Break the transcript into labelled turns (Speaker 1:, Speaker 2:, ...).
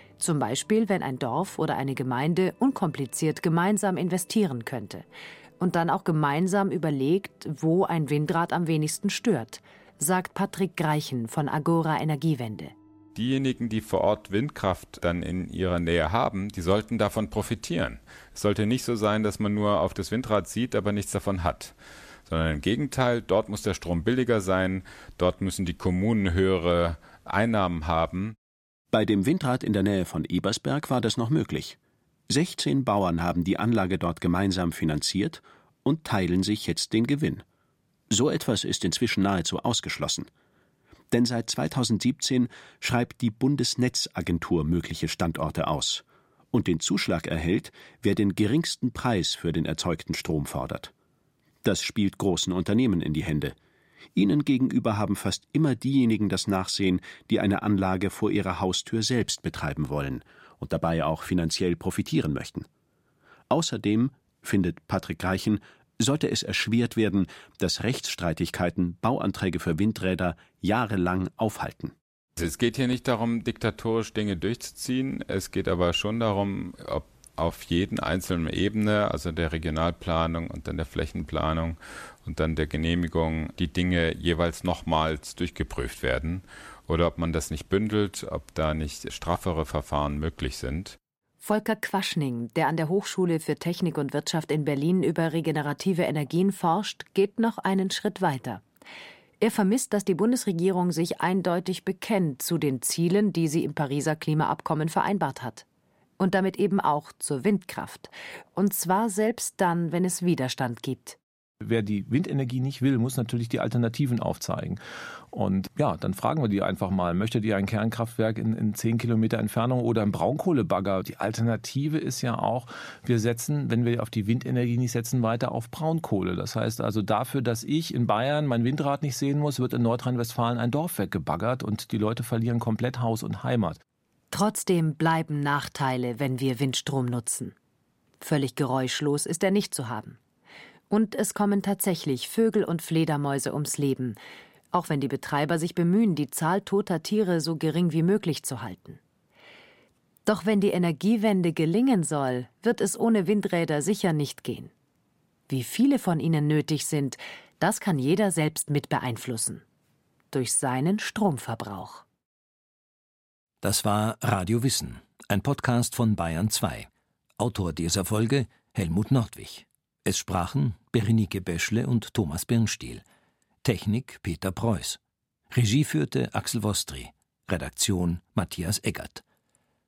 Speaker 1: Zum Beispiel, wenn ein Dorf oder eine Gemeinde unkompliziert gemeinsam investieren könnte und dann auch gemeinsam überlegt, wo ein Windrad am wenigsten stört, sagt Patrick Greichen von Agora Energiewende
Speaker 2: diejenigen, die vor Ort Windkraft dann in ihrer Nähe haben, die sollten davon profitieren. Es sollte nicht so sein, dass man nur auf das Windrad sieht, aber nichts davon hat. Sondern im Gegenteil, dort muss der Strom billiger sein, dort müssen die Kommunen höhere Einnahmen haben.
Speaker 3: Bei dem Windrad in der Nähe von Ebersberg war das noch möglich. 16 Bauern haben die Anlage dort gemeinsam finanziert und teilen sich jetzt den Gewinn. So etwas ist inzwischen nahezu ausgeschlossen. Denn seit 2017 schreibt die Bundesnetzagentur mögliche Standorte aus und den Zuschlag erhält, wer den geringsten Preis für den erzeugten Strom fordert. Das spielt großen Unternehmen in die Hände. Ihnen gegenüber haben fast immer diejenigen das Nachsehen, die eine Anlage vor ihrer Haustür selbst betreiben wollen und dabei auch finanziell profitieren möchten. Außerdem, findet Patrick Reichen, sollte es erschwert werden, dass Rechtsstreitigkeiten Bauanträge für Windräder jahrelang aufhalten.
Speaker 2: Es geht hier nicht darum, diktatorisch Dinge durchzuziehen. Es geht aber schon darum, ob auf jeden einzelnen Ebene, also der Regionalplanung und dann der Flächenplanung und dann der Genehmigung, die Dinge jeweils nochmals durchgeprüft werden oder ob man das nicht bündelt, ob da nicht straffere Verfahren möglich sind.
Speaker 1: Volker Quaschning, der an der Hochschule für Technik und Wirtschaft in Berlin über regenerative Energien forscht, geht noch einen Schritt weiter. Er vermisst, dass die Bundesregierung sich eindeutig bekennt zu den Zielen, die sie im Pariser Klimaabkommen vereinbart hat. Und damit eben auch zur Windkraft. Und zwar selbst dann, wenn es Widerstand gibt.
Speaker 4: Wer die Windenergie nicht will, muss natürlich die Alternativen aufzeigen. Und ja, dann fragen wir die einfach mal, möchtet ihr ein Kernkraftwerk in, in 10 Kilometer Entfernung oder ein Braunkohlebagger? Die Alternative ist ja auch, wir setzen, wenn wir auf die Windenergie nicht setzen, weiter auf Braunkohle. Das heißt also dafür, dass ich in Bayern mein Windrad nicht sehen muss, wird in Nordrhein-Westfalen ein Dorf weggebaggert und die Leute verlieren komplett Haus und Heimat.
Speaker 1: Trotzdem bleiben Nachteile, wenn wir Windstrom nutzen. Völlig geräuschlos ist er nicht zu haben. Und es kommen tatsächlich Vögel und Fledermäuse ums Leben, auch wenn die Betreiber sich bemühen, die Zahl toter Tiere so gering wie möglich zu halten. Doch wenn die Energiewende gelingen soll, wird es ohne Windräder sicher nicht gehen. Wie viele von ihnen nötig sind, das kann jeder selbst mit beeinflussen. Durch seinen Stromverbrauch.
Speaker 5: Das war Radio Wissen, ein Podcast von Bayern 2. Autor dieser Folge Helmut Nordwig. Es sprachen Berenike Beschle und Thomas Birnstiel. Technik Peter Preuß. Regie führte Axel Wostri. Redaktion Matthias Eggert.